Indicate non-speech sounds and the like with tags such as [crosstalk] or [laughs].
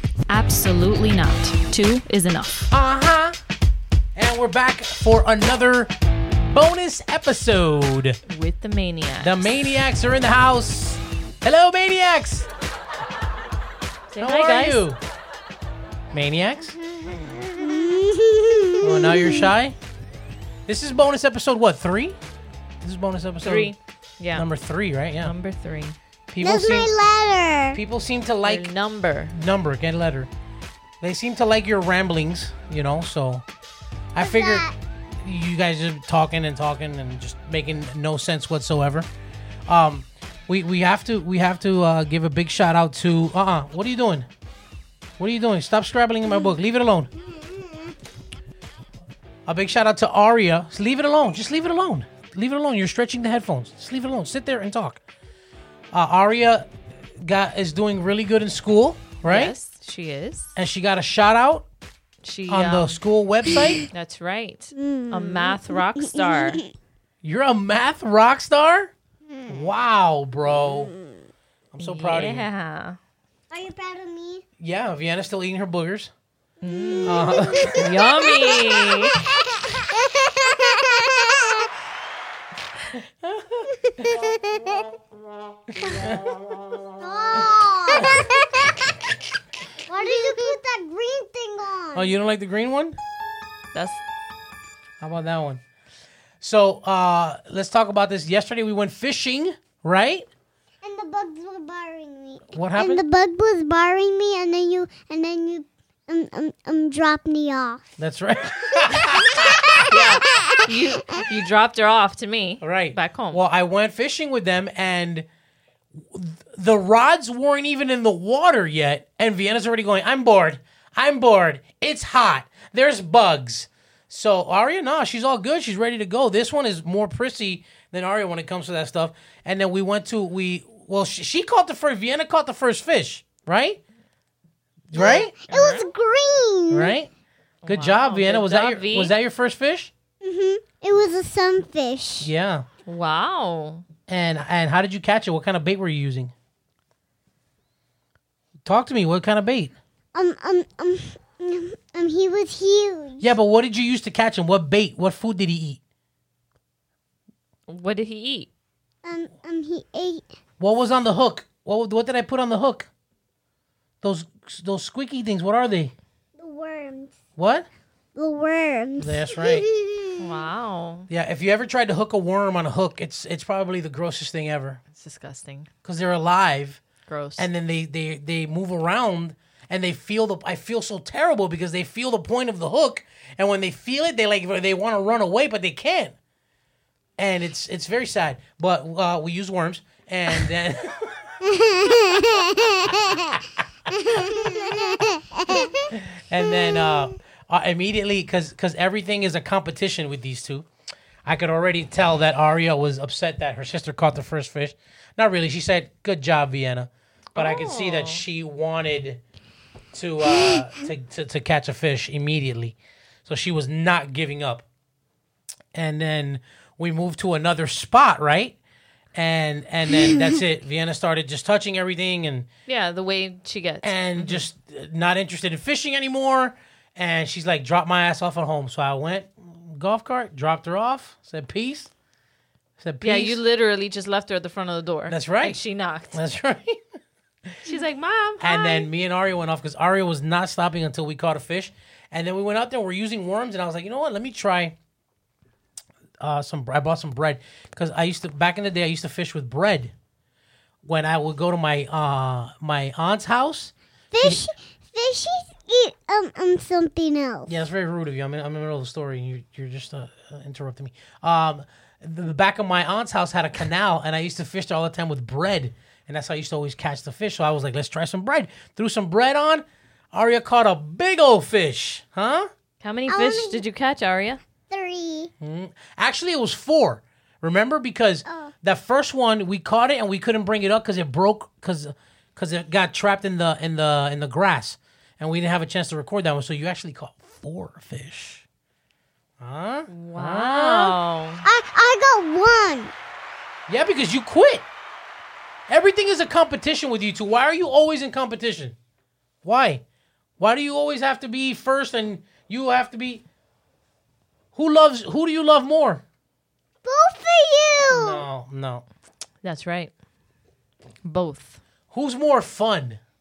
Absolutely not. Two is enough. Uh huh. And we're back for another bonus episode. With the maniac. The maniacs are in the house. Hello, maniacs. Say How hi, are guys. you? Maniacs. [laughs] Oh, now you're shy. This is bonus episode what three? This is bonus episode Three. Um, Yeah. number three, right? Yeah. Number three. People That's seem my letter. people seem to Like like number. number. Get a letter. They seem to like your ramblings, you know. So I figured that? you guys are talking and talking and just making no sense whatsoever. Um, we we have to we have to uh, give a big shout out to uh uh What are you doing? What are you doing? Stop scrabbling in my book. Leave it alone. A big shout out to Aria. Just leave it alone. Just leave it alone. Leave it alone. You're stretching the headphones. Just leave it alone. Sit there and talk. Uh, Aria got is doing really good in school, right? Yes, she is. And she got a shout out She on the um, school website. That's right. A math rock star. You're a math rock star? Wow, bro. I'm so proud of you. yeah. Are you proud of [laughs] me? Yeah, Vienna's still eating her boogers. Uh, Yummy. Why did you put that green thing on? [laughs] Oh, you don't like the green one? That's How about that one? So uh let's talk about this. Yesterday we went fishing, right? and the bugs were bothering me. What And the happened? bug was bothering me, and then you, and then you, um, um, um dropped me off. That's right. [laughs] you you dropped her off to me. right. Back home. Well, I went fishing with them and th- the rods weren't even in the water yet, and Vienna's already going, I'm bored. I'm bored. It's hot. There's bugs. So Aria, no, she's all good. She's ready to go. This one is more prissy than Aria when it comes to that stuff. And then we went to we well, she, she caught the first. Vienna caught the first fish, right? Right, It was green. right. Good job, Vienna. Oh, good Was job, that your V. was that your first fish? Mm-hmm. It was a sunfish. Yeah. wow. And and how did you catch it? What kind of bait were you using? Talk to me. What kind of bait? Um, um, um, um, um, he was huge. Yeah, but what did you use to catch him? What bait? What food did he eat? What did he eat? Um, um, he ate. What was on the hook? What what did I put on the hook? Those those squeaky things. What are they? The worms. What? The worms. [laughs] That's right. Wow. Yeah, if you ever tried to hook a worm on a hook, it's it's probably the grossest thing ever It's disgusting. because they're alive Gross. and then they they they move around and they feel the I feel so terrible because they feel the point of the hook and when they feel it they like they want to run away but they can't and it's it's very sad but uh, we use worms and then [laughs] and then uh, uh immediately because because everything is a competition with these two I could already tell that Aria was upset that her sister caught the first fish not really she said good job Vienna but I could see Oh. that she wanted to uh to, to to catch a fish immediately so she was not giving up and then we moved to another spot right and and then that's it vienna started just touching everything and yeah, the way she gets. and just not interested in fishing anymore and she's like drop my ass off at home so i went golf cart dropped her off said peace said peace yeah, you literally just left her at the front of the door. That's right. And she knocked. that's right She's like, Mom. And hi." then me and Aria went off because Aria was not stopping until we caught a fish. And then we went out there. We're using worms, and I was like, you know what? Let me try uh, some. bre- I bought some bread because I used to back in the day. I used to fish with bread when I would go to my uh, my aunt's house. Fish, fishes eat um um something else. Yeah, that's very rude of you. I'm in, I'm in the middle of the story, and you're, you're just uh, uh, interrupting me. Um, the, the back of my aunt's house had a canal, and I used to fish there all the time with bread, and that's how I used to always catch the fish. So I was like, let's try some bread. Threw some bread on. Aria caught a big old fish, huh? How many fish did you catch, Aria? Three. Mm. Actually, it was four. Remember, because the first one we caught it and we couldn't bring it up because it broke because because it got trapped in the in the in the grass, and we didn't have a chance to record that one. So you actually caught four fish. Huh? Wow. I I got Yeah, because you quit. Everything is a competition with you two. Why are you always in competition? Why? Why do you always have to be first and you have to be Who loves who do you love more? Both of you. No, no. That's right. Both. Who's more fun?